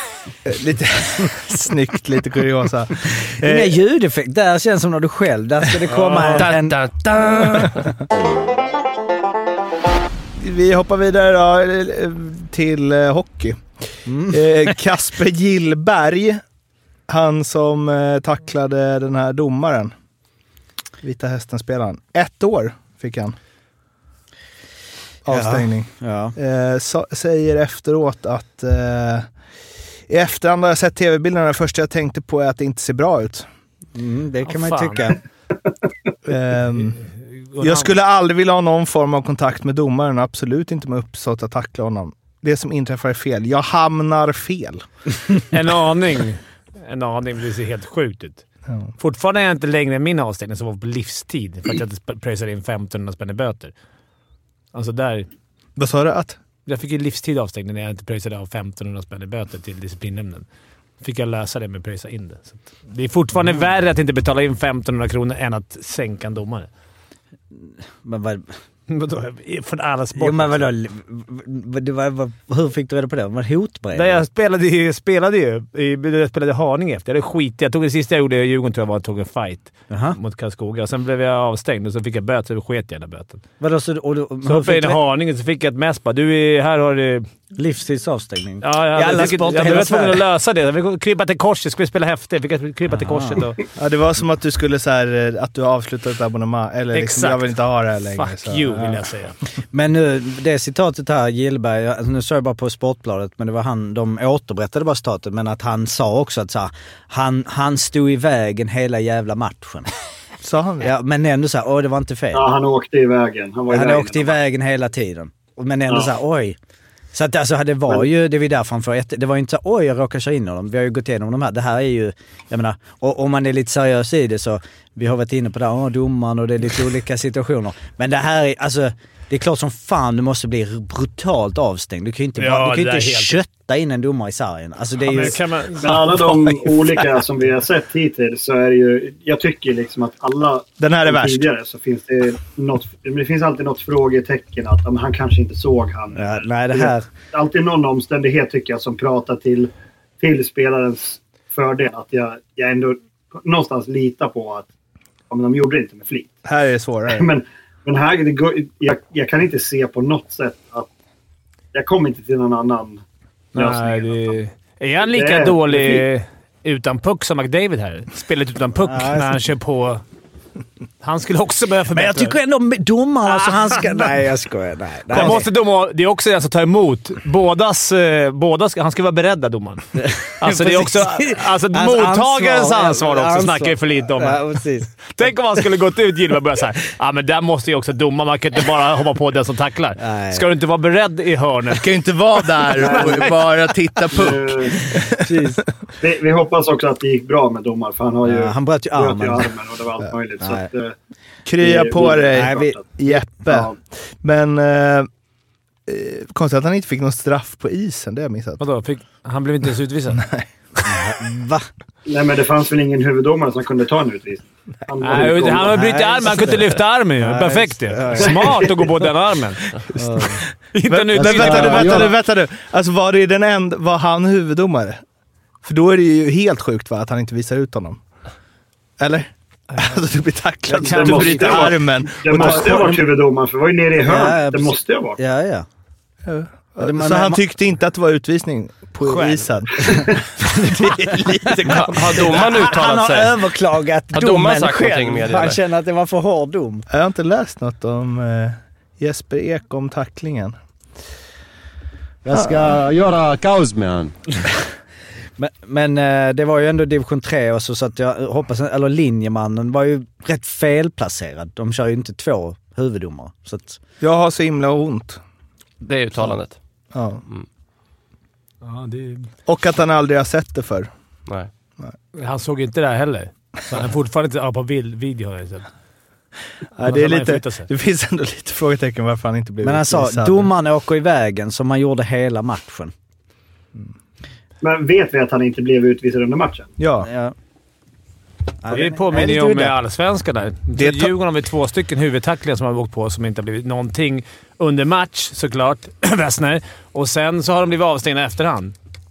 Eh, Lite snyggt, lite kuriosa. Inga Eh, ljudeffekt. Där känns som när du själv. Där ska det komma en... Da, da. vi hoppar vidare då, eh, till eh, hockey. Mm. Eh, Kasper Gillberg, han som eh, tacklade den här domaren. Vita Hästen-spelaren. Ett år fick han. Avstängning. Ja. eh, sa- säger efteråt att eh, i efterhand har jag sett tv-bilderna. Det första jag tänkte på är att det inte ser bra ut. Mm, det kan Ja, man ju fan. tycka. Ehm, jag skulle aldrig vilja ha någon form av kontakt med domaren. Absolut inte med uppsåt att tackla honom. Det som inträffar är fel. Jag hamnar fel. En aning. En aning. Det ser helt sjukt ut. Ja. Fortfarande är jag inte längre än min avstängning som var på livstid för att jag inte sp- pröjsade in 1500 spänn i böter. Alltså där... Vad sa du? Att? Jag fick ju livstid avstängning när jag inte pröjsade av 1500 spänn i böter till disciplinnämnden. fick jag lösa det med att pröjsa in det. Så att det är fortfarande Mm. värre att inte betala in 1500 kronor än att sänka en domare. Men vad... Vadå? Från alla sporter. Jo, men vadå? V- v- det var- var- Hur fick du reda på det? Var det hotbrev? Nej, jag spelade ju, spelade ju. i- Jag spelade i Haninge efter. Jag hade skit Jag tog det sista jag gjorde i Djurgården tror jag var att jag tog en fight Jaha. mot Karlskoga. Och sen blev jag avstängd och så fick jag böter. Så sket jag i den där böten. Vadå, så, och, du- Så hur uppe i fick du- Haninge så fick jag ett mess bara. Du, är- här har du... Livstidsavstängning? Ja, jag, I alla jag, fick- sporter i jag hela blev tvungen att Sverige. lösa det. Jag fick krypa till korset. Skulle spela häftigt. Fick jag krypa till korset. Och, Ja, det var som att du skulle så här, eh, att du avslutat ett abonnemang. Eller liksom, Exakt. jag vill inte ha det här längre. fuck så, you, ja. vill jag säga. Men nu, det citatet här, Gillberg, jag- alltså nu såg jag bara på Sportbladet, men det var han, de återberättade bara citatet, men att han sa också att så här, han, han stod i vägen hela jävla matchen. Sa han det? Ja, men ändå så här, åh det var inte fel. Ja, han åkte i vägen. Han var i han vägen. åkte i vägen hela tiden. Men ändå Ja. så här, oj. Så att alltså det var ju, det var ju därför han får ett, Det var ju inte så här, oj jag råkar köra in honom. Vi har ju gått igenom de här. Det här är ju, jag menar, och, om man är lite seriös i det så, vi har varit inne på det här, åh, domaren och det är lite olika situationer. Men det här är, alltså, det är klart som fan du måste bli brutalt avstängd. Du kan ju inte, Ja, bara- du kan ju det inte är helt- kötta in en domare i sargen. Alltså det är ju... Men alla de olika som vi har sett hittills så är det ju... Jag tycker liksom att alla... Den här är de värst. Tidigare så finns det, något, men det finns alltid något frågetecken att ja, men han kanske inte såg han. Ja, nej, det här... Det är alltid någon omständighet tycker jag som pratar till, till spelarens fördel. Att jag, jag ändå någonstans litar på att ja, men de gjorde det inte med flit. Här är det svårare. Men, men här, det går, jag, jag kan inte se på något sätt att... Jag kommer inte till någon annan lösning. Nej, det... Är han lika Det är- dålig utan puck som McDavid här? Spelet utan puck när han kör på... Han skulle också behöva förbättra. Men jag tycker ändå domaren, alltså han ska... Nej jag skojar. Nej, nej. Man måste doma, det är också den som tar emot. Bådas, eh, båda ska, han ska vara beredda, domaren. Alltså, det är också, Precis. alltså, Hans mottagarens ansvar, också ansvar. snackar vi för lite om. Ja, precis. Tänk om han skulle gått ut Gillberg och börjat såhär. Ja, men där måste ju också domaren. Man kan inte bara hoppa på den som tacklar. Nej. Ska du inte vara beredd i hörnet? kan ju inte vara där och bara titta puck. Eh, precis. Vi, vi hoppas också att det gick bra med domar för han har ju Ja, han bröt ju armen. och det var allt möjligt. Så Nej. att, eh, Krya det- på det- dig, Nej, vi- Jeppe. ja. Men... Eh, eh, konstigt att han inte fick någon straff på isen. Det har jag missat. Vadå? Fick, han blev inte ens utvisad? Va? Nej, men det fanns väl ingen huvuddomare som kunde ta en utvisning. Han var Nej, utgången. han har brutit Nej, armen. Han just kunde inte det. lyfta armen ju. Nej, Perfekt just det. ju. Smart att gå på den armen. Hitta en Men, utväg. vänta nu, Ja, vänta nu, ja. vänta nu. Alltså var det den enda... Var han huvuddomare? För då är det ju helt sjukt va, att han inte visar ut honom. Eller? Alltså du blir tacklad så Det att du måste bryter vara- armen. Det och tar måste ha varit huvuddomaren för det var ju nere i Ja, ja, hörnet. det precis. måste ju ha varit. Ja, ja. man- så han man- tyckte inte att det var utvisning på isen? det är lite Ha- Har domaren Han uttalat har sig? överklagat Har domaren domen sagt någonting själv. med det, Han eller? känner att det var för hård dom. Jag har inte läst något om eh, Jesper Ek om tacklingen. Jag ska göra kaos med han. Men, men eh, det var ju ändå division 3 och så, så att jag hoppas... Eller linjemannen var ju rätt felplacerad. De kör ju inte två huvuddomar. Så att, Jag har så himla ont. Det är uttalandet. Ja. Ja, det- Och att han aldrig har sett det förr. Nej. Han såg inte det här heller. Så han är fortfarande inte... Ja, på bild, video har jag sett. Ja, så det, är han har lite, flyttat sig. det finns ändå lite frågetecken varför han inte blev men han sa utvisad. domaren åker i vägen som han gjorde hela matchen. Men vet vi att han inte blev utvisad under matchen? Ja. Ja. Ja, Det den- påminner den ju är om lite udda. allsvenskan där. Det Det är ta- Djurgården har vi två stycken huvudtacklingar som har åkt på som inte har blivit någonting under match såklart. Wessner. Och sen så har de blivit avstängda i efterhand.